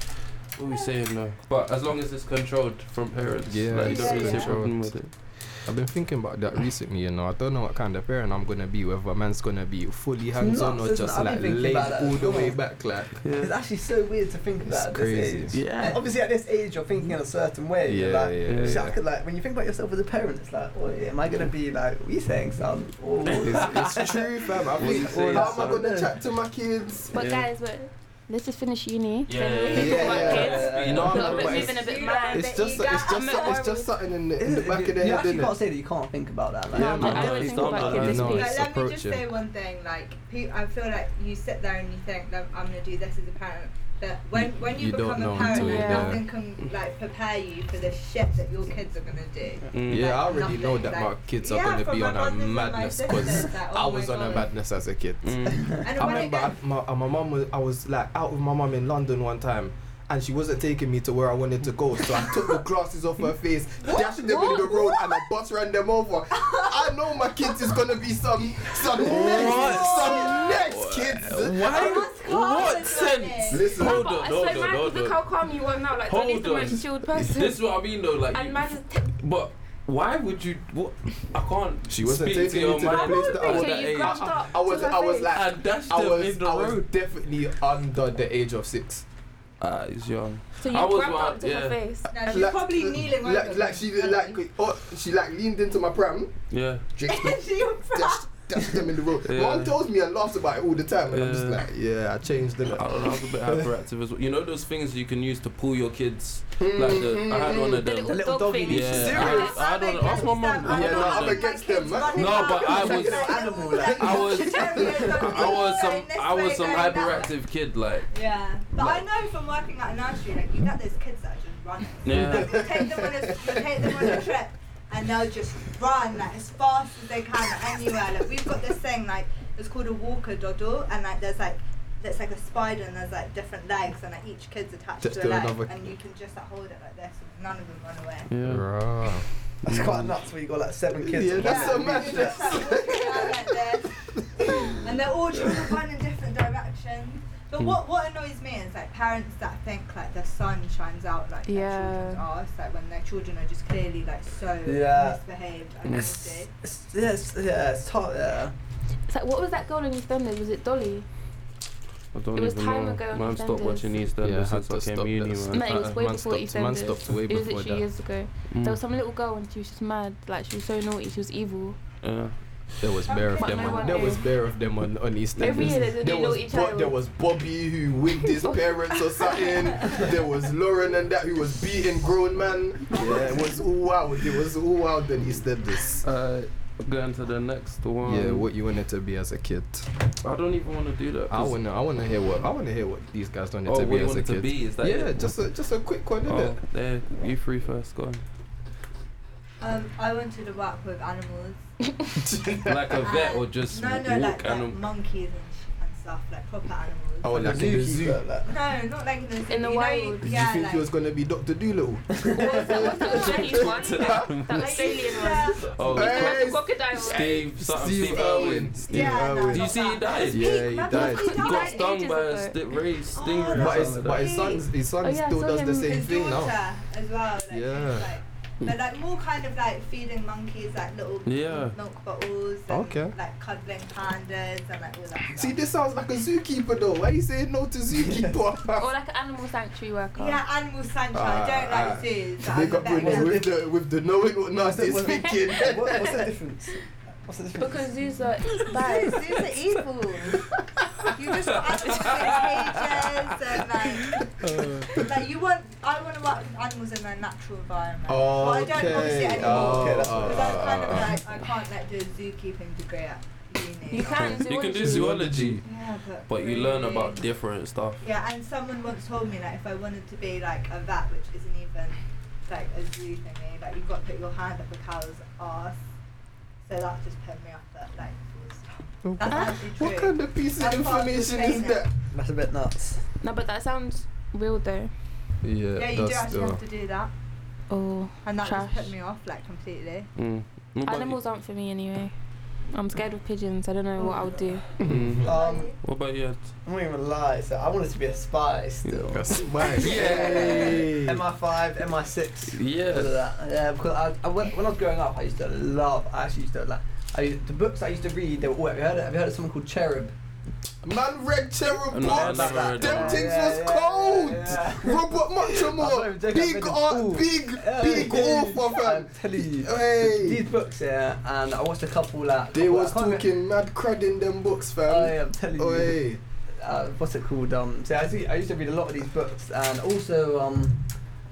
What are we saying though? But as long as it's controlled from parents, Yeah, like, you it's don't really see a controlled. problem with it. I've been thinking about that recently, you know. I don't know what kind of parent I'm gonna be, whether a man's gonna be fully hands on or nuts, isn't just it? I've been like thinking laid about that all as the way well. back, like. It's Yeah. actually so weird to think It's about at crazy. this age. Yeah. Obviously, at this age, you're thinking in a certain way. Yeah, you're like, yeah, yeah. See, I could, like when you think about yourself as a parent, it's like, oh, yeah, am I gonna be like, what are you saying, son? Or, It's, it's true, fam. I What you think, saying, how am I son? gonna chat to my kids? But Yeah. guys, but let's just finish uni. Yeah, then we yeah, can yeah, talk about yeah, kids. yeah, yeah. You know, We're a but bit it's- moving, a bit mad. It's just, you it's got- just, it's just something in the, in the back of their you head, actually innit? can't say that you can't think about that. Like, Yeah, no, I don't it's think not about like kids. that. No, please. it's- Like, let me just approaching. say one thing. Like, pe- I feel like you sit there and you think that I'm gonna do this as a parent, but when when you, you don't become know a parent, until like, you're there. nothing can like prepare you for the shit that your kids are gonna do. Mm. Yeah, I already nothing, know that my like- kids are Yeah, gonna from be my on brothers a and my madness because sisters, like, I oh my was on a God. madness as a kid. Mm. And I when it remember I, gets- my uh, my mum was I was like out with my mum in London one time. And she wasn't taking me to where I wanted to go, so I took the glasses off her face, dashed them in the road, and a bus ran them over. I know my kids is gonna be some some next some next kids. Why? That's What class, sense? isn't Listen, Hold But on, it's hold so on, mad 'cause hold look on. how calm you are now. Like, Hold Tony's the on. most chilled person. This is what I mean though. Like, and you- man is te- but why would you? What? I can't. She wasn't speak taking your me to the mind place that I at was So that you age. grasped up I was to her I was face. like I dashed I them in was the I was road. definitely under the age of six. Ah, it's young. So you I was grabbed wild, up to yeah. her face. it? No, she's probably kneeling over. Like, like she them, like probably. oh, she like leaned into my pram, Yeah. draped the She was dash, dash them in the road. Yeah. Mom tells me and laughs about it all the time, and I'm just Yeah. like, yeah, I changed them. I don't know, I was a bit hyperactive as well. You know those things you can use to pull your kids? Mm-hmm. Like the, I had one of The them. little, little dog doggy. thing. Yeah, Serious? I, I don't know. Ask my mum. I Yeah, don't no, know I'm them. against them, No, but I was- animal, like. I was, I was some, I was some hyperactive kid. Like, Yeah, but Like- I know from working at a nursery, like you got those kids that are just running. Yeah. Like, you take them on a, you take them on a trip, and they'll just run like as fast as they can like, anywhere. Like we've got this thing like it's called a walker doddle, and like there's like it's like a spider, and there's like different legs, and like each kid's attached Just to a do leg, another- and you can just like hold it like this, and none of them run away. yeah. That's quite nuts when you got like seven kids. Yeah, and that's one so mad. baby. You're just, like, walking around like this, and they're all trying to run in different directions. Hmm. But what, what annoys me is like parents that think like their sun shines out like Yeah. their children's arse, like when their children are just clearly like so Yeah. misbehaved and It's, naughty. it's, yeah, it's, yeah, it's hard, yeah. It's like, what was that girl on EastEnders? Was it Dolly? I don't It was even time know. ago on Man, stopped EastEnders. watching EastEnders Yeah, I had since I to stop came uni, that. man. No, it was Uh, way man before stopped- man EastEnders. stopped way it was before literally that. years ago. Hmm. Mm. There was some little girl and she was just mad. Like, she was so naughty. She was evil. yeah. There was bare of But them. no On, one there was knew. bare of them on on EastEnders. Every year there's a new there was Bo- naughty child. there was Bobby who whipped his parents or something. There was Lauren and that who was beating grown man. Yeah, it was all wild. It was all wild on EastEnders. Uh, going to the next one. Yeah, what you wanted to be as a kid? I don't even want to do that. Um, I 'cause- wanna, I wanna hear what, I wanna hear what these guys wanted Oh, to what be you as a wanted kid. to be? Is that yeah, it? just a, just a quick one, isn't Oh, it? there, you three first, go on. Um, I wanted to work with animals. Like a vet or just no, no, walk like, like animal. monkeys and, sh- and stuff, like proper animals. Oh, like in the zoo. Zookeeper, like. No, not like in the, In the you know, wild. Did yeah, you think like, he was gonna be Doctor Doolittle? What's that? What's that Chinese one? That Australian one. Oh, Hey, That's a crocodile. right? Steve, something Steve, Steve Irwin. Irwin. Steve Yeah, no, Irwin. Do you see he died? Yeah, he died. He He got died stung ages by a ago. sti- ray stingray. or But his, something but like his son, his son Oh, yeah, I still saw does the him- same his thing daughter now. as well. Like, she's, Yeah. Like, but like more kind of like feeding monkeys like little Yeah. milk bottles and Okay. like cuddling pandas and like all that See, stuff. this sounds like a zookeeper though. Why are you saying no to Or zookeeper? like an animal sanctuary worker. yeah, animal sanctuary. Ah, I don't ah. like zoos. but I'm Big a up vet. Bruni with the with the knowing what Nasty is What's thinking. What, what's the difference? What's the difference? Because zoos are Zeus, bad. Zeus are evil. you just got animals in cages and like, like you want. I want to work with animals in their natural environment. But I don't obviously Okay. anymore. Oh, Okay, that's oh, Because what- I'm kind of oh, oh. like I can't like do a zookeeping degree at uni. You can zoology. You can do zoology, Yeah, but, but you learn about really- different stuff. Yeah, and someone once told me like if I wanted to be like a vet, which isn't even like a zoo thingy, like you've got to put your hand up a cow's ass. So that just put me off at like full stop. Oh. That's actually true. What kind of piece of That's part of the information is training. that? That's a bit nuts. No, but that sounds real though. Yeah, yeah, you do that's actually still. have to do that, Oh, and that just Trash. put me off like completely. Mm. No, but- animals aren't for me anyway. I'm scared of pigeons. I don't know what I'll do. Mm. Um, What about you? I'm not even gonna lie. So I wanted to be a spy still. That's Yay. MI5, MI6. all of Yeah. that. Yeah, because I, I went, when I was growing up, I used to love. I actually used to like. I, the books I used to read, they were. all- Have you heard? Of, have you heard of someone called Cherub? Man, Red Cherub No, I books. never read Them that. things was cold. Robert I'm not even Muchamore, joking, I've big been a art, fool. big, big author, I'm fam. telling you. Hey, These books, yeah, and I watched a couple like. they Oh, couple- I was can't remember- talking mad crud in them books, Oh, fam. yeah, I'm telling you. Oi, uh, what's it called? Um, so I, see, I used to read a lot of these books, and also um,